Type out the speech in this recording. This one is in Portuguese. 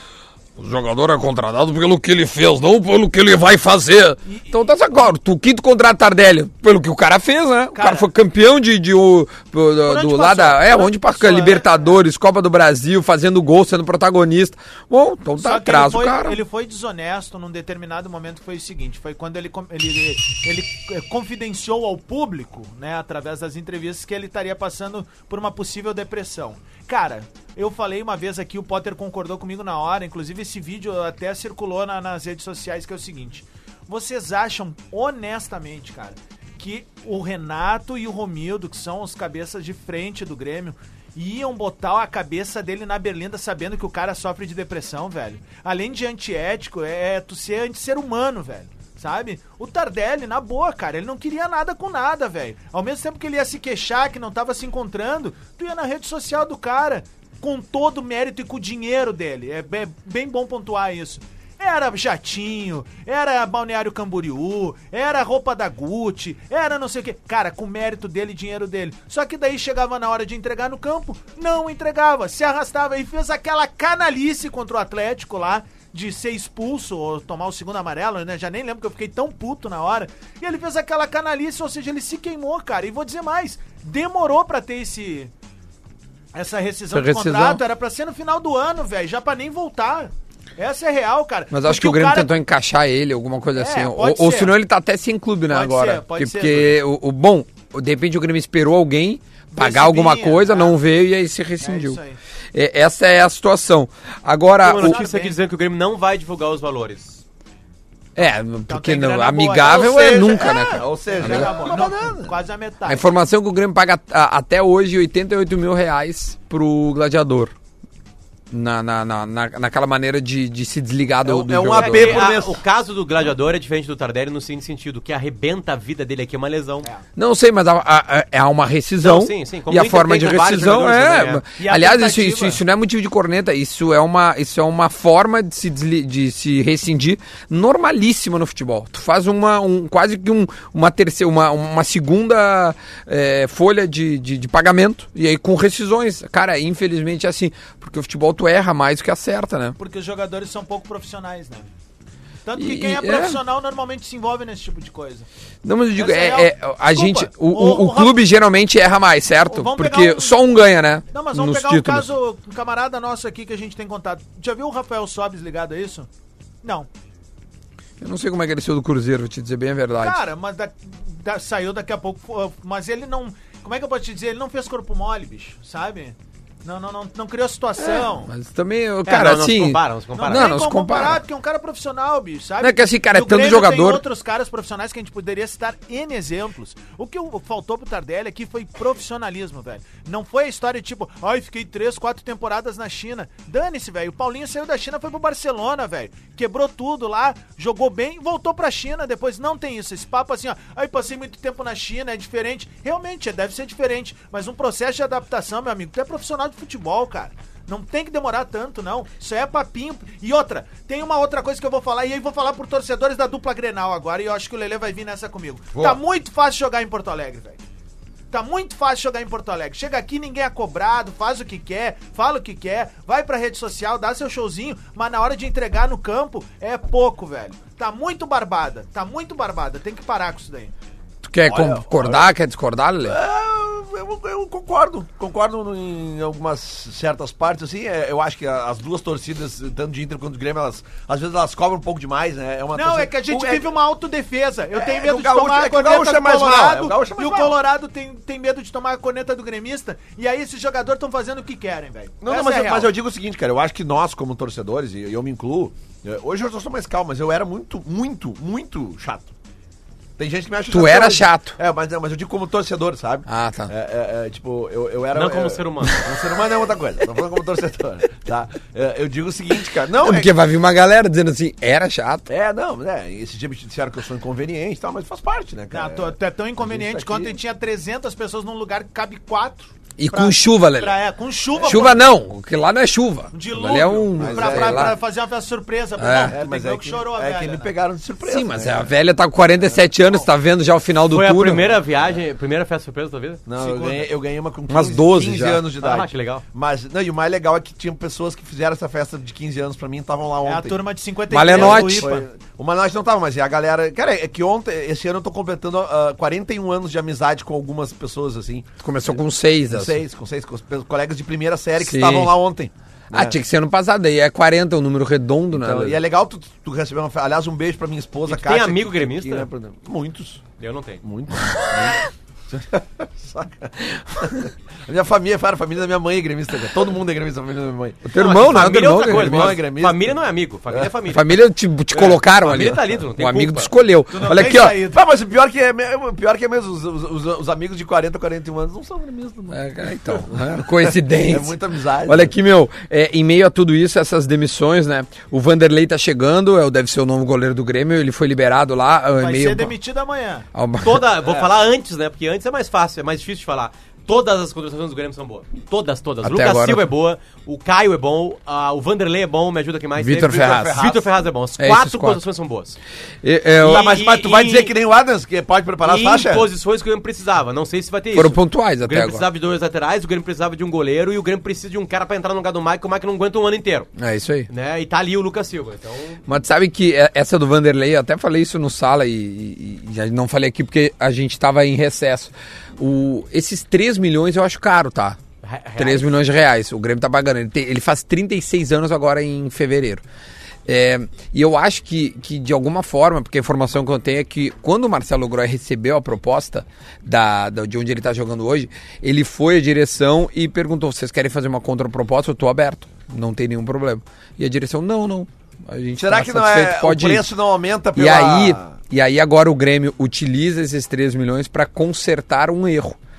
O jogador é contratado pelo que ele fez, não pelo que ele vai fazer. então tá agora, tu quinto contrato Tardelli, pelo que o cara fez, né? o cara foi campeão de, de o, do, onde do passou, lá da. É, por onde onde passou, passou, é. Libertadores, Copa do Brasil, fazendo gol, sendo protagonista. Bom, então tá Só que ele atrás o foi, cara. ele foi desonesto num determinado momento que foi o seguinte, foi quando ele, com- ele, ele, eh, confidenciou ao público, né, através das entrevistas, que ele estaria passando por uma possível depressão. Cara, eu falei uma vez aqui, o Potter concordou comigo na hora, inclusive esse vídeo até circulou na- nas redes sociais, que é o seguinte, vocês acham, honestamente, cara, que o Renato e o Romildo, que são os cabeças de frente do Grêmio, iam botar a cabeça dele na berlinda sabendo que o cara sofre de depressão, velho. Além de antiético, é, é tu ser anti-ser humano, velho. Sabe? O Tardelli, na boa, cara, ele não queria nada com nada, velho. Ao mesmo tempo que ele ia se queixar, que não tava se encontrando, tu ia na rede social do cara, com todo o mérito e com o dinheiro dele. É bem- bem bom pontuar isso. Era jatinho, era balneário Camboriú, era roupa da Gucci, era não sei o que. Cara, com mérito dele e dinheiro dele. Só que daí chegava na hora de entregar no campo, não entregava, se arrastava e fez aquela canalice contra o Atlético lá. De ser expulso ou tomar o segundo amarelo, né? Já nem lembro que eu fiquei tão puto na hora. E ele fez aquela canalice, ou seja, ele se queimou, cara. E vou dizer mais: demorou pra ter esse. Essa rescisão Essa de rescisão. contrato. Era pra ser no final do ano, velho. Já pra nem voltar. Essa é real, cara. Mas acho Porque que o Grêmio cara- tentou encaixar ele, alguma coisa É, assim. Ou, pode ou ser. senão ele tá até sem clube, né, Pode agora. ser, pode porque ser, porque o, o- bom, de repente o Grêmio esperou alguém pagar alguma Recebinha, coisa, é. não veio e aí se rescindiu. isso aí. É, essa é a situação. Agora, Ah, Tem uma o- notícia bem. aqui dizendo que o Grêmio não vai divulgar os valores. é, porque tem não, grana amigável boa, né? é Ou seja, nunca, né, cara? Ou seja, Já né? acabou. Não, quase a A metade. informação é que o Grêmio paga a- até hoje 88 mil reais pro gladiador. Na, na, na, na- naquela maneira de, de se desligar do, É um- do é um jogador. apelo. Bem por A- mês. o caso do gladiador é diferente do Tardelli no seguinte sentido, que arrebenta a vida dele aqui é uma lesão. Não sei, mas há, há- é, há uma rescisão. Não, sim, sim, como e a o Inter forma tem de com vários rescisão jogadores também, é. é. E a Aliás, isso, tentativa- isso, isso não é motivo de corneta. Isso é uma, isso é uma forma de se, desli- de se rescindir normalíssima no futebol. Tu faz uma, um, quase que um, uma terceira, uma, uma segunda eh, folha de, de, de pagamento. E aí com rescisões. Cara, infelizmente é assim. Porque o futebol tu erra mais do que acerta, né? Porque os jogadores são pouco profissionais, né? Tanto E- que quem e- é é. profissional normalmente se envolve nesse tipo de coisa. Não, mas eu digo, Mas é, é real. é- a Desculpa, gente. O, o- o, o o Rafa- clube geralmente erra mais, certo? Vamos pegar Porque um- só um ganha, né? Não, mas vamos Nos pegar títulos. um caso, um camarada nosso aqui que a gente tem contato. Já viu o Rafael Sobes ligado a isso? Não. Eu não sei como é que ele saiu do Cruzeiro, vou te dizer bem a verdade. Cara, mas da- da- saiu daqui a pouco. pô, Mas ele não. Como é que eu posso te dizer? Ele não fez corpo mole, bicho, sabe? Não, não, não, não criou situação. Mas também, eu- cara, É, não, não se assim. compara, não se Não, compara. Não, tem não se como compara. comparar, porque é um cara profissional, bicho, sabe? Não, é que assim, cara, E é o tanto Grêmio jogador- Tem outros caras profissionais que a gente poderia citar N exemplos. O que o- faltou pro Tardelli aqui foi profissionalismo, velho. Não foi a história de tipo, ai, fiquei três, quatro temporadas na China. Dane-se, velho. O Paulinho saiu da China, foi pro Barcelona, velho. Quebrou tudo lá, jogou bem, voltou pra China. Depois não tem isso. Esse papo assim, ó, ai, passei muito tempo na China, é diferente. Realmente, é, deve ser diferente. Mas um processo de adaptação, meu amigo, tu é profissional de futebol, cara. Não tem que demorar tanto, não. Isso é papinho. E outra, tem uma outra coisa que eu vou falar, e aí vou falar por torcedores da dupla Grenal agora, e eu acho que o Lelê vai vir nessa comigo. Tá muito fácil jogar em Porto Alegre, velho. Tá muito fácil jogar em Porto Alegre. Chega aqui, ninguém é cobrado, faz o que quer, fala o que quer, vai pra rede social, dá seu showzinho, mas na hora de entregar no campo é pouco, velho. Tá muito barbada, tá muito barbada. Tem que parar com isso daí. Tu quer concordar, quer discordar, Lelê? É, Eu, eu concordo, concordo no- em algumas certas partes, assim, é, eu acho que a- as duas torcidas, tanto de Inter quanto do Grêmio, elas, às vezes elas cobram um pouco demais, né? É uma Não, torcida- é que a gente o- é- vive uma autodefesa. Eu tenho é medo que o de gaúcho- tomar é a que o coneta gaúcho do é mais mal, é, Colorado. o gaúcho é mais e o mal. Colorado tem, tem medo de tomar a coneta do gremista. E aí esses jogadores estão fazendo o que querem, velho. é Não, não, mas, eu, mas eu digo o seguinte, cara, eu acho que nós, como torcedores, e eu me incluo, eh, hoje eu já sou mais calmo, mas eu era muito, muito, muito chato. Tem gente que me acha Tu era hoje. chato. É, mas, mas eu digo como torcedor, sabe? Ah, tá. É, é, é, tipo, eu, eu era. Não como eu- ser humano. Como ser humano é outra coisa. Tô falando como torcedor. Tá? É, Eu digo o seguinte, cara. Não, Não, é, porque vai vir uma galera dizendo assim, era chato. é, não, né? Esse dia me disseram que eu sou inconveniente e tal, mas faz parte, né, cara? Não, tu, tu é tão A inconveniente gente tá quanto aqui. a gente tinha 300 pessoas num lugar que cabe quatro. E com chuva, Lelê. Pra, é, com chuva. Chuva pô. não, porque lá não é chuva. Um Lá dilúvio. é um. pra, sei pra- lá. pra fazer uma festa surpresa. pô. É. Não, É, tu mas tem é que que, chorou a é velha, que me né? pegaram de surpresa. Sim, mas né? a velha tá com 47 anos, tá vendo já o final do Foi a túnel. primeira viagem, a primeira festa surpresa da tua vida? Não, eu ganhei, eu ganhei uma com Umas 12 já. anos de idade. Ah, que legal. Mas, não, e o mais legal é que tinham pessoas que fizeram essa festa de 15 anos pra mim e estavam lá ontem. É a turma de 53 Malenotti. do Foi- IPA. O Manaus não tava, mas a galera. Cara, é que ontem, esse ano eu tô completando ah, 41 anos de amizade com algumas pessoas, assim. Começou com seis. Com assim. né? seis, com seis, com os pe- colegas de primeira série que Sim. estavam lá ontem. né? Ah, tinha que ser ano passado, aí é 40, um número redondo, né? Então, Lelê? e é legal tu, tu receber uma. fe- Aliás, um beijo pra minha esposa, E tu tem amigo gremista? né, Bruno? muitos, Eu não tenho. muitos. Saca? a minha família, cara, a família da minha mãe é gremista. cara. Todo mundo é gremista, a família da minha mãe. Teu irmão, né? não, Teu família é irmão, outra né? coisa. irmão é mas gremista. Família não é amigo, família é família. Família te, te colocaram família ali. tá ali, tu não tem o amigo culpa. te escolheu. Tu não Olha tem aqui, ó. saída. Ah, mas o pior que é, me- o pior que é mesmo, os, os- os- os amigos de 40, 41 anos não são gremistas, não. É, cara, então, né? coincidência. É muita amizade. Olha aqui, meu, é, em meio a tudo isso, essas demissões, né? O Vanderlei tá chegando, é, o- deve ser o novo goleiro do Grêmio, ele foi liberado lá. é, Vai meio... ser demitido amanhã. ao- Toda, vou falar antes, né? Porque antes é mais fácil, é mais difícil de falar. Todas as contratações do Grêmio são boas. Todas, todas. Até Lucas agora- Silva é boa, o Caio é bom, ah, o Vanderlei é bom, me ajuda quem mais. Vitor Teve- Ferraz. Vitor Ferraz é bom. As É, esses quatro quatro. contratações são boas. É, é, o- Tá, mas, mas tu vai E- dizer que nem o Adams, que pode preparar as em faixas? posições que o Grêmio precisava. Não sei se vai ter Foram isso. pontuais O até Grêmio agora. precisava de dois laterais, o Grêmio precisava de um goleiro e o Grêmio precisa de um cara pra entrar no lugar do Mike, que o Mike não aguenta um ano inteiro. É isso aí. Né? E tá ali o Lucas Silva. Então, Mas sabe que é- essa do Vanderlei, eu até falei isso no sala e, e- e já não falei aqui porque a gente tava em recesso. O, esses 3 milhões eu acho caro, tá? Re- 3 milhões de reais. O Grêmio tá pagando. Ele, tem- ele faz 36 anos agora em fevereiro. É, e eu acho que, que de alguma forma, porque a informação que eu tenho é que quando o Marcelo Groy recebeu a proposta da, da- de onde ele tá jogando hoje, ele foi à direção e perguntou: vocês querem fazer uma contraproposta? Eu tô aberto, não tem nenhum problema. E a direção, não, não. A gente Será tá que não satisfeito, é, pode o ir." preço não é aumenta E aí, e aí agora o Grêmio utiliza esses 3 milhões para consertar um erro.